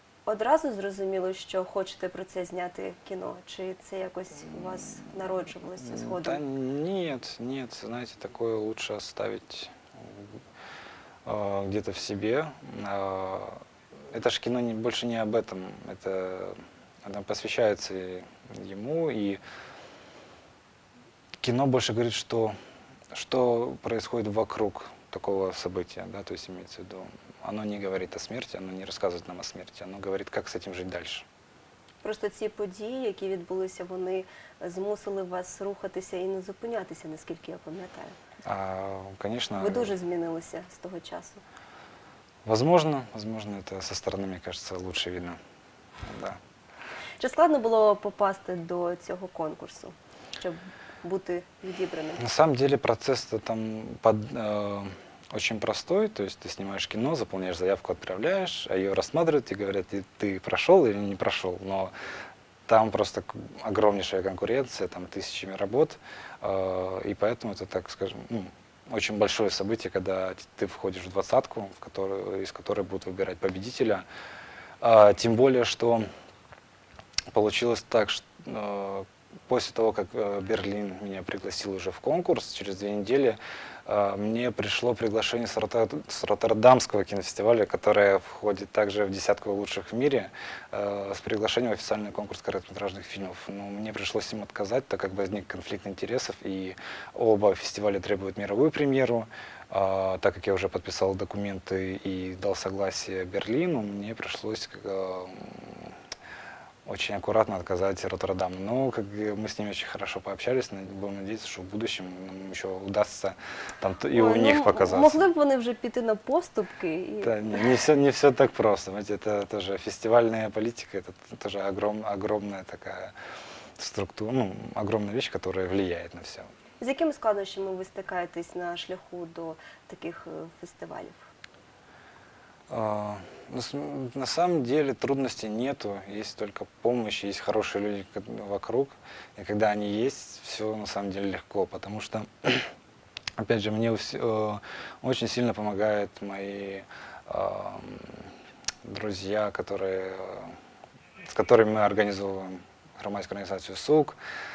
одразу зрозуміли, що хочете про це зняти кіно? Чи це якось у вас народжувалося Да згодом? нет, нет, знаете, такое лучше оставить э, где-то в себе. Э, это же кино не, больше не об этом, это, оно посвящается ему, и кино больше говорит, что, что происходит вокруг такого события, да, то есть имеется в виду, оно не говорит о смерти, оно не рассказывает нам о смерти, оно говорит, как с этим жить дальше. Просто ці події, які відбулися, вони змусили вас рухатися і не зупинятися, наскільки я пам'ятаю. А, конечно, Ви дуже змінилися з того часу. Возможно, возможно, это со стороны, мне кажется, лучше видно. Да. Чи складно було попасти до цього конкурсу, щоб бути відібраним? На самом деле процесс там под, э, очень простой, то есть ты снимаешь кино, заполняешь заявку, отправляешь, а ее рассматривают и говорят, ты, ты прошел или не прошел. Но там просто огромнейшая конкуренция, там тысячами работ, э, и поэтому это, так скажем, ну, очень большое событие, когда ты входишь в двадцатку, в которую, из которой будут выбирать победителя. А, тем более, что получилось так, что э, после того, как э, Берлин меня пригласил уже в конкурс, через две недели э, мне пришло приглашение с, Ротер- с Роттердамского кинофестиваля, которое входит также в десятку лучших в мире, э, с приглашением в официальный конкурс короткометражных фильмов. Но мне пришлось им отказать, так как возник конфликт интересов, и оба фестиваля требуют мировую премьеру. А, так как я уже подписал документы и дал согласие Берлину, мне пришлось очень аккуратно отказать Роттердам. Но как мы с ними очень хорошо пообщались, будемо надіятися, що в будущем нам ще удасться там і у ну, них. Могли б вони вже піти на поступки? І... Та, не, не, все, не все так просто. Это тоже фестивальная политика, это тоже огром, огромная такая структура, ну, огромная вещь, которая влияет на все. З якими складнощами ви стикаєтесь на шляху до таких е, фестивалів? А, На самом деле трудностей нету, есть только помощь, есть хорошие люди вокруг. И когда они есть, все на самом деле легко, потому что, опять же, мне э, очень сильно помогают мои друзья, которые, э, с которыми мы организовываем громадскую организацию СУК.